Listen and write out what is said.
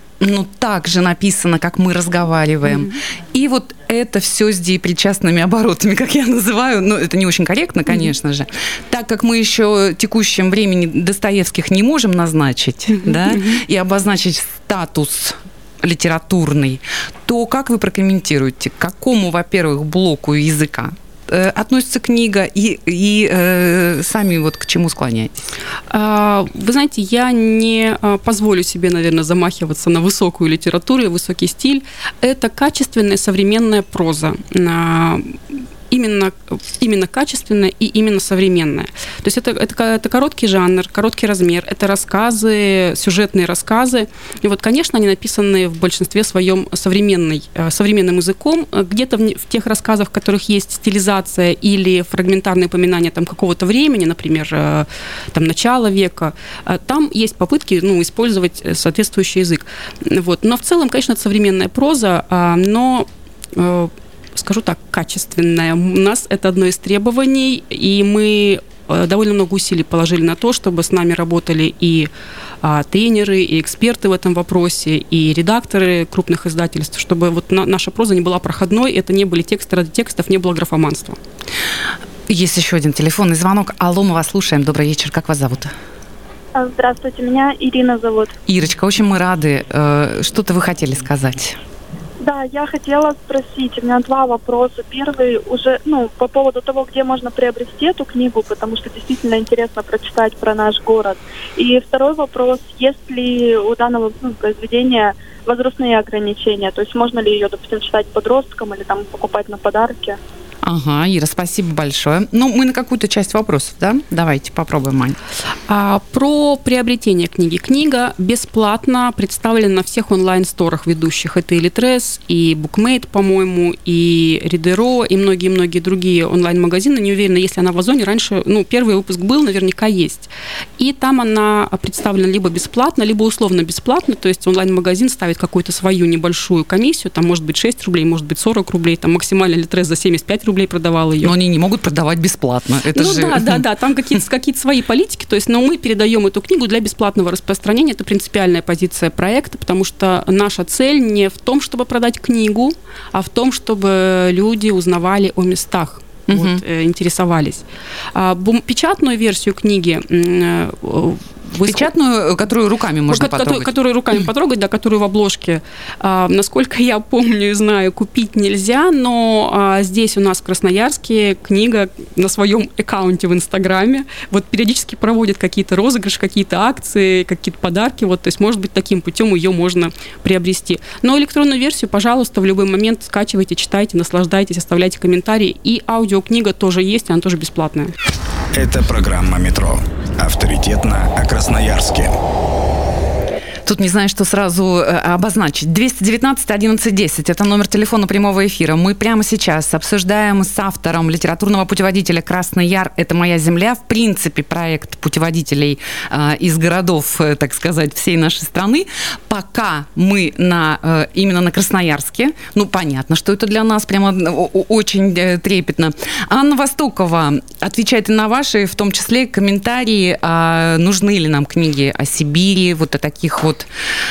ну, так же написано, как мы разговариваем. Mm-hmm. И вот это все с деепричастными оборотами, как я называю. Ну, это не очень корректно, конечно mm-hmm. же. Так как мы еще текущем времени Достоевских не можем назначить, mm-hmm. да, и обозначить статус литературный, то как вы прокомментируете, к какому, во-первых, блоку языка э, относится книга и, и э, сами вот к чему склоняетесь? А, вы знаете, я не а, позволю себе, наверное, замахиваться на высокую литературу и высокий стиль. Это качественная современная проза именно, именно качественное и именно современное. То есть это, это, это короткий жанр, короткий размер, это рассказы, сюжетные рассказы. И вот, конечно, они написаны в большинстве своем современный, э, современным языком. Где-то в, в тех рассказах, в которых есть стилизация или фрагментарные упоминания там, какого-то времени, например, э, там, начала века, э, там есть попытки ну, использовать соответствующий язык. Вот. Но в целом, конечно, это современная проза, но скажу так, качественная. У нас это одно из требований, и мы э, довольно много усилий положили на то, чтобы с нами работали и а, тренеры, и эксперты в этом вопросе, и редакторы крупных издательств, чтобы вот на, наша проза не была проходной, это не были тексты ради текстов, не было графоманства. Есть еще один телефонный звонок. Алло, мы вас слушаем. Добрый вечер. Как вас зовут? А, здравствуйте, меня Ирина зовут. Ирочка, очень мы рады. Э, что-то вы хотели сказать? Да, я хотела спросить, у меня два вопроса. Первый уже, ну, по поводу того, где можно приобрести эту книгу, потому что действительно интересно прочитать про наш город. И второй вопрос, есть ли у данного ну, произведения возрастные ограничения, то есть можно ли ее, допустим, читать подросткам или там покупать на подарки? Ага, Ира, спасибо большое. Ну, мы на какую-то часть вопросов, да? Давайте попробуем, Ань. А, про приобретение книги. Книга бесплатно представлена на всех онлайн-сторах ведущих. Это и Litres, и Bookmate, по-моему, и Ридеро, и многие-многие другие онлайн-магазины. Не уверена, если она в Озоне. Раньше, ну, первый выпуск был, наверняка есть. И там она представлена либо бесплатно, либо условно бесплатно. То есть онлайн-магазин ставит какую-то свою небольшую комиссию. Там может быть 6 рублей, может быть 40 рублей. Там максимально Litres за 75 рублей продавал ее. Но они не могут продавать бесплатно. Это ну же... да, да, да, там какие-то какие свои политики, то есть, но мы передаем эту книгу для бесплатного распространения, это принципиальная позиция проекта, потому что наша цель не в том, чтобы продать книгу, а в том, чтобы люди узнавали о местах, угу. вот, э, интересовались. А, бум, печатную версию книги э, вы Печатную, которую руками можно которую, потрогать. Которую руками потрогать, да, которую в обложке. А, насколько я помню и знаю, купить нельзя, но а, здесь у нас в Красноярске книга на своем аккаунте в Инстаграме вот периодически проводит какие-то розыгрыши, какие-то акции, какие-то подарки, вот, то есть, может быть, таким путем ее можно приобрести. Но электронную версию, пожалуйста, в любой момент скачивайте, читайте, наслаждайтесь, оставляйте комментарии. И аудиокнига тоже есть, она тоже бесплатная. Это программа «Метро». Авторитетно о Красноярске. Тут не знаю, что сразу э, обозначить. 219 11 10 – это номер телефона прямого эфира. Мы прямо сейчас обсуждаем с автором литературного путеводителя «Красный Яр. Это моя земля». В принципе, проект путеводителей э, из городов, э, так сказать, всей нашей страны. Пока мы на, именно на Красноярске. Ну, понятно, что это для нас прямо очень трепетно. Анна Востокова отвечает и на ваши, в том числе, комментарии, а нужны ли нам книги о Сибири, вот о таких вот вот